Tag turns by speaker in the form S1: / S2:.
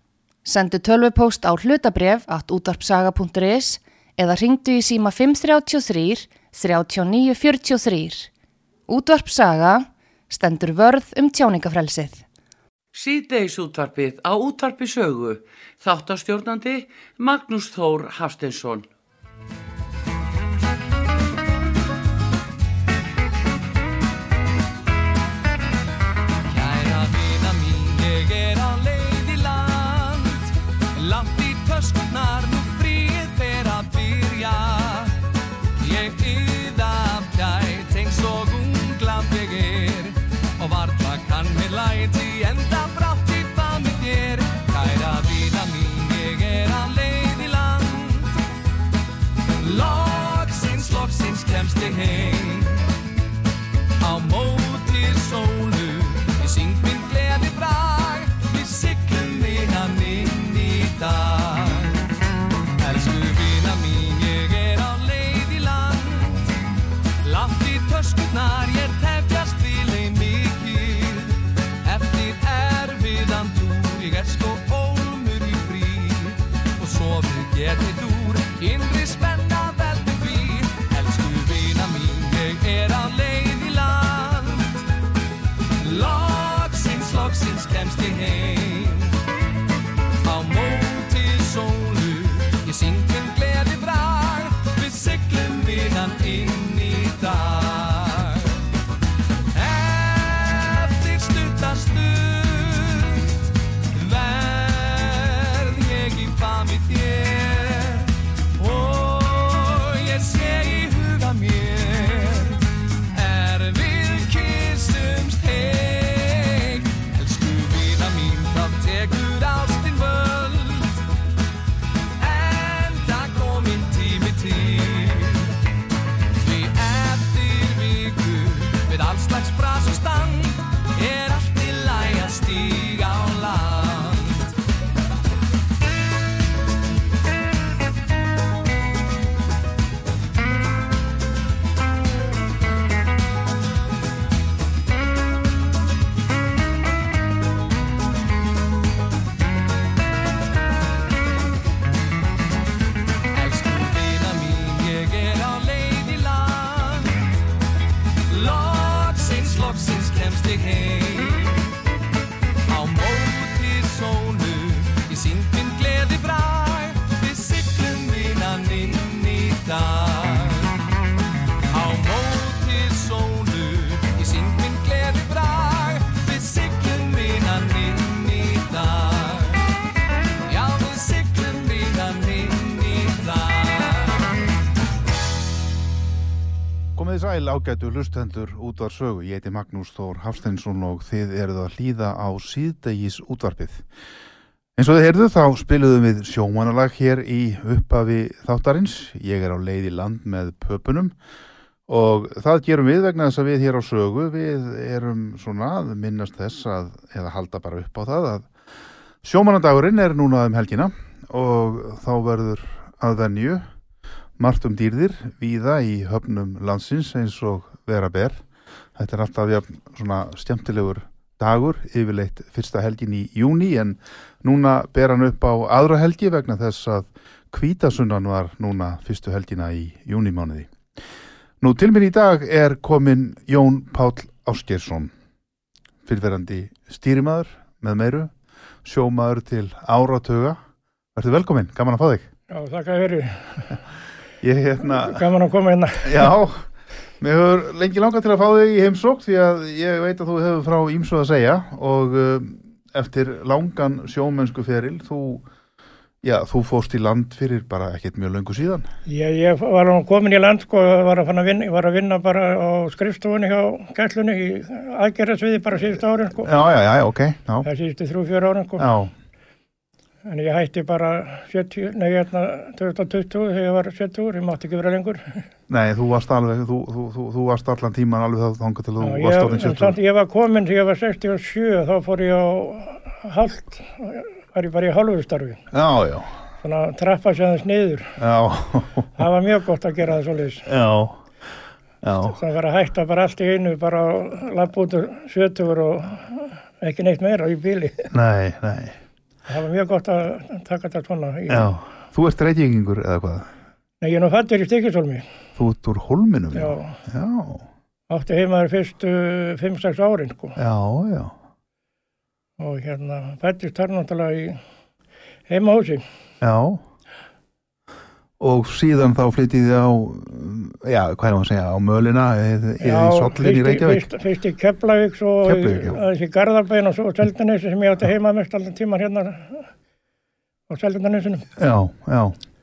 S1: Sendu tölvupóst á hlutabref at útvarpsaga.is eða ringdu í síma 533 3943. Útvarpsaga stendur vörð um tjáningafrelsið.
S2: Síðdeis útvarpið á útvarpi sögu. Þáttastjórnandi Magnús Þór Hafsteinsson.
S3: Kæra vina mín, ég er á leið í land Langt í töskunar, nú fríð er að byrja Ég yða pjæt eins og ungland ég er Og varla kann mér læti enda brátt í það mér ger Kæra vina mín, ég er á leið í land Loksins, loksins kemst ég heim á móti sólu ég syng minn gleði brag við siglum vinnan inn í dag Elsku vina mín ég er á leið í land langt í töskunar ég tefjast vilei mikið eftir erfiðan túr ég er sko ólmur í frí og svo við getið úr innri spenna veldur því Elsku vina mín ég er á leið í land Loksins, loksins kemst ég heim Á móti sólu Ég syng minn gleði brag Við siglum vinnan inn í dag Eftir stutta stund Verð ég í fami þér Og ég sé í huga mér Er við kyssumst heik Elsku vina mín, það tekur ástin völd En það komin tími til Því eftir viku Við allslags bras og stand Er allt í læg að stíga á land Elsku vina mín, ég er á leið í land Loksins, loksins kemst ég heim Á móti sólu, ég syng minn gleði bræ Við siglum vinnan inn í dag Á móti sólu, ég syng minn gleði bræ Við siglum vinnan inn í dag Já, við siglum vinnan inn í dag
S4: Komið þið sæl ágætu lustendur útvar sögu. Ég heiti Magnús Þór Hafsteinsson og þið eruð að hlýða á síðdegis útvarpið. Eins og þið heyrðu þá spiluðum við sjómanalag hér í upphafi þáttarins. Ég er á leið í land með pöpunum og það gerum við vegna þess að við hér á sögu við erum svona að minnast þess að, eða halda bara upp á það að sjómanadagurinn er núna um helgina og þá verður að venju margt um dýrðir víða í höfnum landsins eins og vera ber. Þetta er alltaf jafn, svona skemmtilegur dagur, yfirleitt fyrsta helgin í júni en núna ber hann upp á aðra helgi vegna þess að kvítasunnan var núna fyrstu helgina í júnimánuði. Nú til mér í dag er komin Jón Páll Áskeirsson, fyrirverandi stýrimaður með meiru, sjómaður til áratuga. Verður velkominn, gaman að fá þig.
S5: Já, þakka fyrir.
S4: Ég hérna...
S5: Gaman að koma hérna.
S4: Já, mér hefur lengi langað til að fá þig í heimsók því að ég veit að þú hefur frá ímsu að segja og um, eftir langan sjómennsku feril, þú, já, þú fórst í land fyrir bara ekkert mjög löngu síðan.
S5: Ég, ég var nú komin í land sko, var að, fara að vinna, var að vinna bara á skrifstofunni hjá gætlunni í aðgerðasviði bara síðustu árin sko.
S4: Já, já, já, ok, já,
S5: Það síðustu þrjú, fjör árin sko.
S4: já,
S5: En ég hætti bara 70, nei, hérna 2020 þegar ég var 70 úr, ég mátti ekki vera lengur.
S4: nei, þú varst alveg, þú, þú, þú, þú varst allan tíman alveg þá þangað til að þú
S5: Já,
S4: varst
S5: ég,
S4: orðin
S5: en samt
S4: 70.
S5: ég var komin þegar ég var 67, þá fór ég á hald, var ég bara í halvustarfi.
S4: Já, já,
S5: Svona trappa sér þess niður.
S4: já,
S5: Það var mjög gott að gera það svo
S4: já, Já,
S5: það var að hætta bara allt í einu bara að lappa út úr 70 og ekki neitt meira í bíli
S4: nei, nei,
S5: það var mjög gott að taka þetta svona ég,
S4: já. Þú ert reykingur eða hvað?
S5: Nei, ég er nú fættur í Stikisólmi
S4: Þú ert úr holminum?
S5: já,
S4: Já,
S5: átti heimaður fyrstu 5-6 árin sko.
S4: já, já.
S5: og hérna fættist þar náttúrulega í heimahúsi
S4: Já. Og síðan þá flyttiði á, mm, já, hvað er maður að segja, á Mölina eða eða í Sollin í
S5: fyrst,
S4: Reykjavík?
S5: fyrst, fyrst í Keflavík svo
S4: Keflavík, já.
S5: í, aðeins í Garðabæin og svo Seldinesi sem ég átti heima mest allan tíman hérna á Seldinesinum
S4: Já, já.